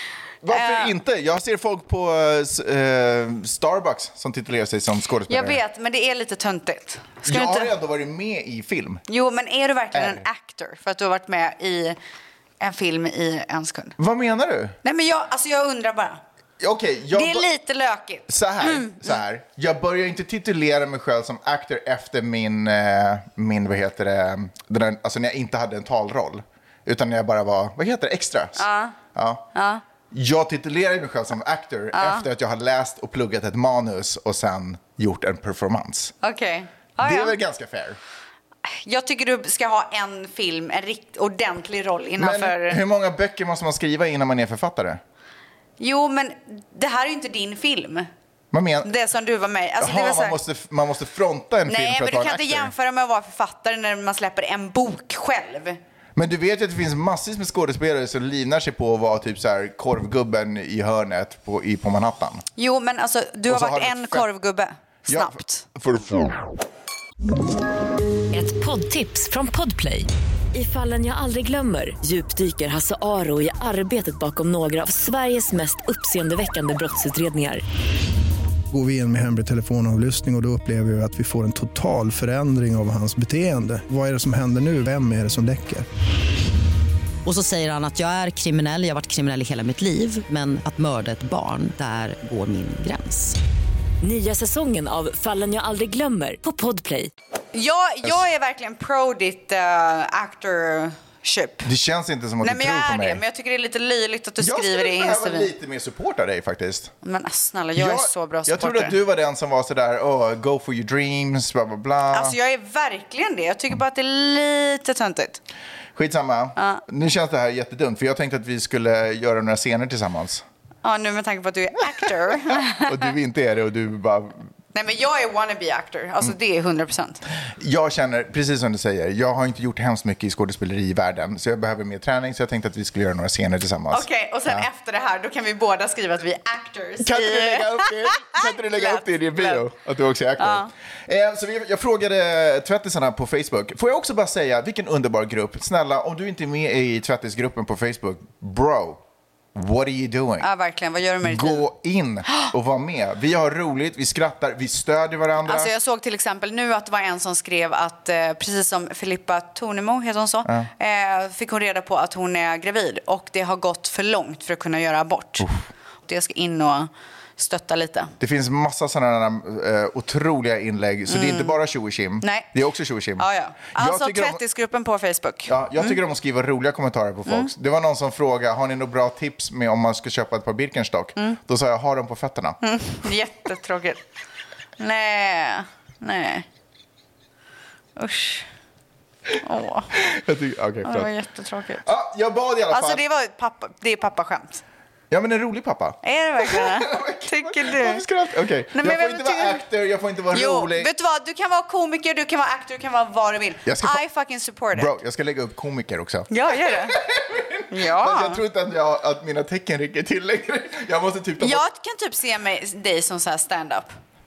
Varför Eh, inte? Jag ser folk på eh, s- eh, Starbucks som titulerar sig som skådespelare. Jag vet, men det är lite töntigt. Ska jag du har inte... ändå varit med i film. Jo, men är du verkligen Är. en actor för att du har varit med i en film i en sekund? Vad menar du? Nej, men jag, alltså jag undrar bara. Okej, jag... det är bo- lite Mm. lökigt. Så här, så här. Jag börjar inte titulera mig själv som actor efter min, eh, min vad heter det, den där, alltså när jag inte hade en talroll. Utan när jag bara var, vad heter det, extras. Ja. Ja. Ja. Jag titulerar mig själv som actor Ja. efter att jag har läst och pluggat ett manus och sen gjort en performance. Okej. Ja, det är ja. väl ganska fair? Jag tycker du ska ha en film, en rikt, ordentlig roll Men innanför... hur många böcker måste man skriva innan man är författare? Jo, men det här är ju inte din film. Man menar... Det som du var med i. Alltså, det var Jaha, så man, här- måste, man måste fronta en film Nej, för men att du vara kan en inte actor. jämföra med att vara författare när man släpper en bok själv. Men du vet ju att det finns massvis med skådespelare som livnar sig på att vara typ så här korvgubben i hörnet på, i, på Manhattan. Jo, men alltså, du har Och så varit har du en fe- korvgubbe. Snabbt. Ja, för, för, Ett poddtips från Podplay. I fallen jag aldrig glömmer djupdyker Hasse Aro i arbetet bakom några av Sveriges mest uppseendeväckande brottsutredningar. Går vi in med hemlig telefonavlyssning och, och då upplever vi att vi får en total förändring av hans beteende. Vad är det som händer nu? Vem är det som läcker? Och så säger han att jag är kriminell, jag har varit kriminell i hela mitt liv men att mörda ett barn, där går min gräns. Nya säsongen av Fallen jag aldrig glömmer på Podplay. Jag, jag är verkligen pro ditt uh, actorship. det känns inte som att Nej, du men tror jag är på mig. det, men jag tycker det är lite löjligt att du jag skriver det i skulle behöva Instagram. lite mer support av dig faktiskt. Men alltså, snälla, jag, är så bra Jag trodde att du var den som var sådär, oh, go for your dreams, bla bla bla. Alltså, jag är verkligen det. Jag tycker bara att det är lite töntigt. Skitsamma. Ja. Nu känns det här jättedumt, för jag tänkte att vi skulle göra några scener tillsammans. Ja, nu med tanke på att du är actor. Och du inte är det och du bara Nej, men jag är wannabe actor. Alltså, Mm. det är 100 procent. Jag känner, precis som du säger, jag har inte gjort hemskt mycket i skådespeleri i världen, så jag behöver mer träning, så jag tänkte att vi skulle göra några scener tillsammans. Okej, och sen efter det här, då kan vi båda skriva att vi är actors. Kan i- inte du lägga upp det, kan inte du lägga upp det i din bio? Att du också är aktor. Eh, så vi, jag frågade tvättisarna på Facebook. Får jag också bara säga, vilken underbar grupp. Snälla, om du inte är med i tvättisgruppen på Facebook, bro, What are you doing? Ja, verkligen. Vad gör du med ditt liv? Gå in och var med. Vi har roligt, vi skrattar, vi stödjer varandra. Alltså jag såg till exempel nu att det var en som skrev att eh, precis som Filippa Tornemo, heter hon så, eh, fick hon reda på att hon är gravid och det har gått för långt för att kunna göra abort. Och Jag ska in och stötta lite. Det finns massa sådana här, eh, otroliga inlägg, så det är Mm. inte bara tjo och tjim. Nej. Det är också tjo och tjim. Ja, ja. Alltså tycker om- 30-gruppen på Facebook. Ja, jag tycker om att skriva roliga kommentarer på folk. Mm. Det var någon som frågade, har ni några bra tips med om man ska köpa ett par Birkenstock? Mm. Då sa jag, ha dem på fötterna. Mm, jättetråkigt. Nej, nej. Usch. Åh, Jag tycker, okej, Ja, det förlåt. var jättetråkigt. Ja, jag bad i alla fall. Alltså det, var ett pappa, det är pappaskämt. Ja, men en rolig pappa. Är det verkligen det? Tycker Varför du? skrattar Okej, men jag får vem inte vara actor, jag får inte vara Jo, rolig. vet du vad? Du kan vara komiker, du kan vara actor, du kan vara vad du vill. Jag ska få- I fucking support it. Bro, jag ska lägga upp komiker också. Ja, gör det. Fast ja. jag tror inte att, jag, att mina tecken räcker till längre. Jag måste typ ta bort... Jag kan typ se mig, dig som så här stand-up.